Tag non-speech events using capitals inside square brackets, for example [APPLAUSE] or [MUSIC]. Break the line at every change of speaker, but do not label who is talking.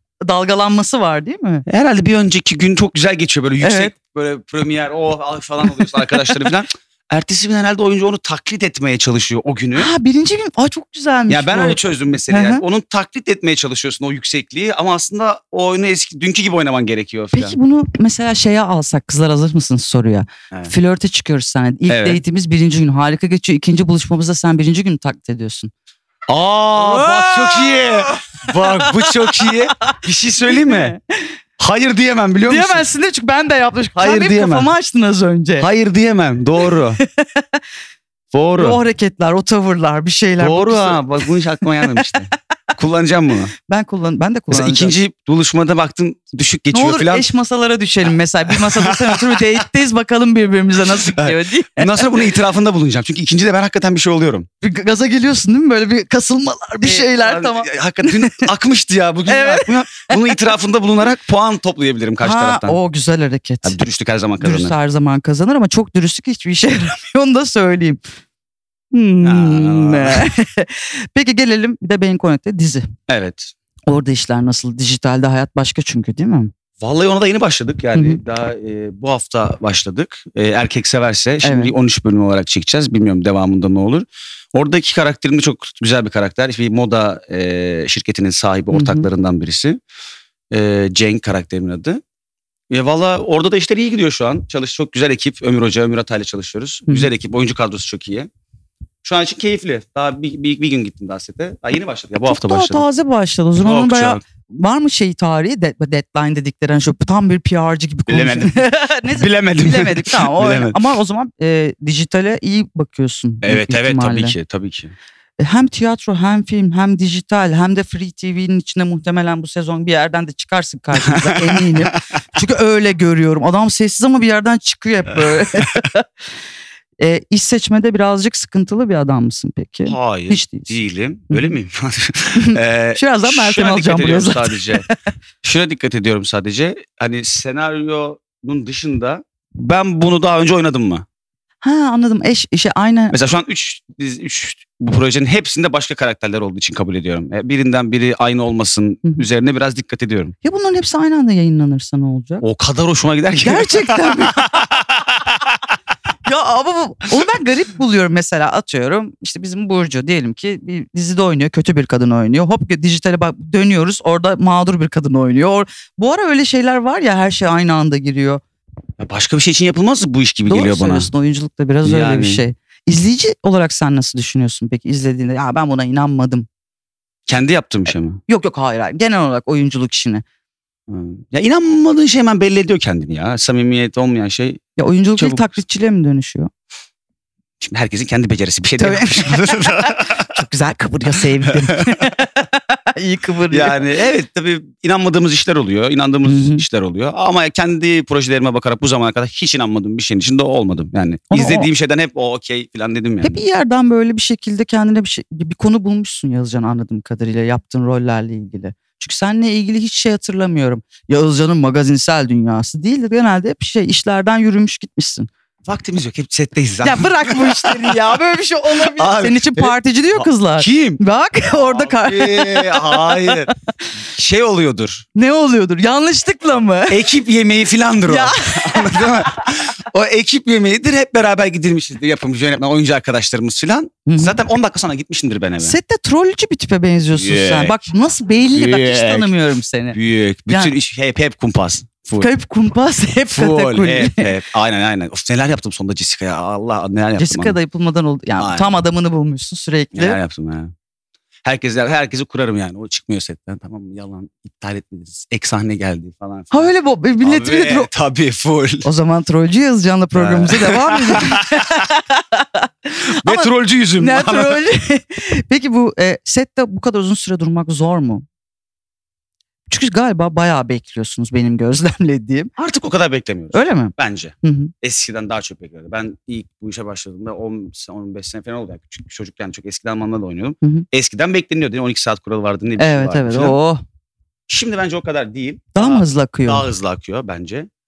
Dalgalanması var değil mi?
Herhalde bir önceki gün çok güzel geçiyor böyle yüksek
Evet.
böyle premier o oh, falan oluyorsun arkadaşları [LAUGHS] falan. Ertesi gün herhalde oyuncu onu taklit etmeye çalışıyor o günü.
Ha birinci gün. Aa çok güzelmiş
Ya ben
bu.
öyle çözdüm meseleyi.
Hı hı.
Yani. Onun taklit etmeye çalışıyorsun o yüksekliği ama aslında o oyunu eski dünkü gibi oynaman gerekiyor falan.
Peki bunu mesela şeye alsak kızlar hazır mısınız soruya.
Evet.
Flörte çıkıyoruz sen. İlk
Evet.
date'imiz birinci gün harika geçiyor. İkinci buluşmamızda sen birinci gün taklit ediyorsun.
Aa bak çok iyi. Bak bu çok iyi. Bir şey söyleyeyim [LAUGHS] mi? Hayır diyemem biliyor musun?
Diyemezsin de çünkü ben de yapmışım.
Hayır
sen benim
diyemem.
kafamı açtın az önce.
Hayır diyemem. [LAUGHS] Doğru. Doğru.
O hareketler, o tavırlar, bir şeyler.
Doğru
Bakıyorsun. [LAUGHS]
ha. Bak bunu hiç aklıma gelmemişti. Kullanacağım bunu.
Ben kullan ben de
Mesela
kullanacağım.
ikinci buluşmada baktın düşük
ne
geçiyor
olur
falan.
eş masalara düşelim mesela. Bir masada sen otur bir date'deyiz bakalım birbirimize nasıl gidiyor diye.
Bundan sonra bunun itirafında bulunacağım. Çünkü ikinci de ben hakikaten bir şey oluyorum.
Bir gaza geliyorsun değil mi? Böyle bir kasılmalar bir
Ee,
şeyler
abi,
tamam.
ya, Hakikaten
[LAUGHS]
dün akmıştı ya bugün
Evet.
akmıyor. Bunun itirafında bulunarak puan toplayabilirim karşı
ha,
taraftan.
O güzel hareket.
Ya dürüstlük her zaman kazanır.
Dürüst her zaman kazanır ama çok dürüstlük hiçbir işe [LAUGHS] yaramıyor onu da söyleyeyim. Hmm.
Aa.
[LAUGHS] Peki gelelim bir de Beyin Connect'te dizi.
Evet.
Orada işler nasıl? Dijitalde hayat başka çünkü değil mi?
Vallahi ona da yeni başladık yani
Hı hı.
daha e, bu hafta başladık. E, erkek severse şimdi
Evet.
13 bölüm olarak çekeceğiz. Bilmiyorum devamında ne olur. Oradaki karakterim de çok güzel bir karakter. Bir moda e, şirketinin sahibi
Hı hı.
ortaklarından birisi. E, Cenk karakterimin adı. E, Valla orada da işler iyi gidiyor şu an. Çalış çok güzel ekip. Ömür Hoca, Ömür Atay'la çalışıyoruz.
Hı hı.
Güzel ekip. Oyuncu kadrosu çok iyi. Şu an için keyifli. Daha bir, bir, bir gün gittim daha sete. Daha yeni başladı. Ya, bu
Çok
hafta
daha
başladı.
taze başladı. O zaman
Çok
onun bayağı [LAUGHS]
çok.
var mı şey tarihi de, deadline dedikleri hani şu tam bir PR'cı gibi
Bilemedim.
[LAUGHS] Neyse,
Bilemedim.
bilemedik tamam. o öyle.
Bilemedim.
Ama o zaman e, dijitale iyi bakıyorsun. büyük
Evet evet
ihtimalle.
tabii ki tabii ki.
E, Hem tiyatro hem film hem dijital hem de Free TV'nin içinde muhtemelen bu sezon bir yerden de çıkarsın karşımıza eminim. Çünkü öyle görüyorum. Adam sessiz ama bir yerden çıkıyor hep böyle. e, iş seçmede birazcık sıkıntılı bir adam mısın peki?
Hayır.
Hiç değilsin.
Değilim.
Hı.
Öyle
[LAUGHS]
miyim? Ee,
Birazdan Meltem
şuna
alacağım
dikkat
buraya
ediyorum
zaten. [LAUGHS]
sadece. Şuna dikkat ediyorum sadece. Hani senaryonun dışında ben bunu daha önce oynadım mı?
Ha anladım. Eş işe aynı.
Mesela şu an 3 üç bu projenin hepsinde başka karakterler olduğu için kabul ediyorum. E, Birinden biri aynı olmasın
Hı hı.
üzerine biraz dikkat ediyorum.
Ya bunların hepsi aynı anda yayınlanırsa ne olacak?
O kadar hoşuma gider ki.
Gerçekten mi? ya ama bu- onu ben garip buluyorum mesela atıyorum. işte bizim Burcu diyelim ki bir dizide oynuyor kötü bir kadın oynuyor. Hop dijitale bak dönüyoruz orada mağdur bir kadın oynuyor. Or- Bu ara öyle şeyler var ya her şey aynı anda giriyor.
[LAUGHS] Ya Başka bir şey için yapılmaz mı bu iş gibi
Doğru
geliyor bana?
söylüyorsun oyunculuk da biraz öyle
Yani.
bir şey. İzleyici olarak sen nasıl düşünüyorsun peki izlediğinde ya ben buna inanmadım.
Kendi yaptığım şey mi?
Yok yok hayır hayır genel olarak oyunculuk işini.
Hı. Ya inanmadığın şey hemen belli ediyor kendini ya. Samimiyet olmayan şey
Ya oyunculuk değil
Çabuk.
taklitçiliğe mi dönüşüyor?
Şimdi herkesin kendi becerisi bir şey
Tabii.
değil. [LAUGHS]
Çok güzel kıvırıyor sevdim. [LAUGHS] İyi kıvırıyor.
yani evet tabii inanmadığımız işler oluyor, inandığımız
Hı hı.
işler oluyor. Ama kendi projelerime bakarak bu zamana kadar hiç inanmadığım bir şeyin içinde olmadım. Yani
Ama
izlediğim şeyden hep o okey falan dedim yani.
Hep bir yerden böyle bir şekilde kendine bir, şey, bir konu bulmuşsun Yağızcan anladığım kadarıyla yaptığın rollerle ilgili. Çünkü seninle ilgili hiç şey hatırlamıyorum. Yağızcan'ın magazinsel dünyası değil de genelde hep şey işlerden yürümüş gitmişsin.
Vaktimiz yok, hep setteyiz zaten.
Ya bırak bu işleri ya böyle bir şey olabilir.
Abi,
Senin için
evet.
partici diyor
Ha,
kızlar.
Kim?
Bak [LAUGHS] orada kar-
Abi, hayır. Şey oluyordur.
ne oluyordur yanlışlıkla mı?
Ekip yemeği filandır o.
Ya.
[LAUGHS] Anladın mı? O ekip yemeğidir. Hep beraber gidilmişizdir. Yapımcı, yönetmen, oyuncu arkadaşlarımız filan.
Hı hı.
Zaten 10 dakika sonra gitmişimdir ben eve.
Sette trollcü bir tipe benziyorsun sen.
Yek.
Bak nasıl belli bak hiç
Yek.
tanımıyorum seni.
Büyük. Bütün
Yani-
iş hep, hep kumpas. Full.
Kayıp kumpas hep
Full,
katakul.
hep, hep. Aynen aynen. Of neler yaptım sonunda Jessica'ya. Allah neler yaptım.
Jessica da yapılmadan oldu. Yani
Aynen.
tam adamını bulmuşsun sürekli.
Neler yaptım ya. Herkes, herkesi kurarım yani. O çıkmıyor setten. Tamam mı? Yalan iptal etmediniz. Ek sahne geldi falan.
Ha öyle bu. Millet bile tro-
Tabii full.
O zaman trollcü yazacağınla programımıza
[LAUGHS]
devam edelim.
Ve
[LAUGHS] Ama-
trollcü yüzüm.
ne trollcü? [LAUGHS] Peki bu e, sette bu kadar uzun süre durmak zor mu? Çünkü galiba bayağı bekliyorsunuz benim gözlemlediğim.
Artık o kadar beklemiyoruz.
Öyle mi?
Bence.
Hı hı.
Eskiden daha çok bekliyordum. Ben ilk bu işe başladığımda 10 sen- 15 sene falan oldu. Yani küçük bir çocukken çok eskiden Almanlarla da oynuyordum.
Hı hı.
Eskiden bekleniyordu. Yani 12 saat kuralı vardı. Ne bir şey
Evet
vardı
evet.
falan.
Oo.
Şimdi bence o kadar değil.
Daha mı hızlı akıyor?
Daha hızlı akıyor bence.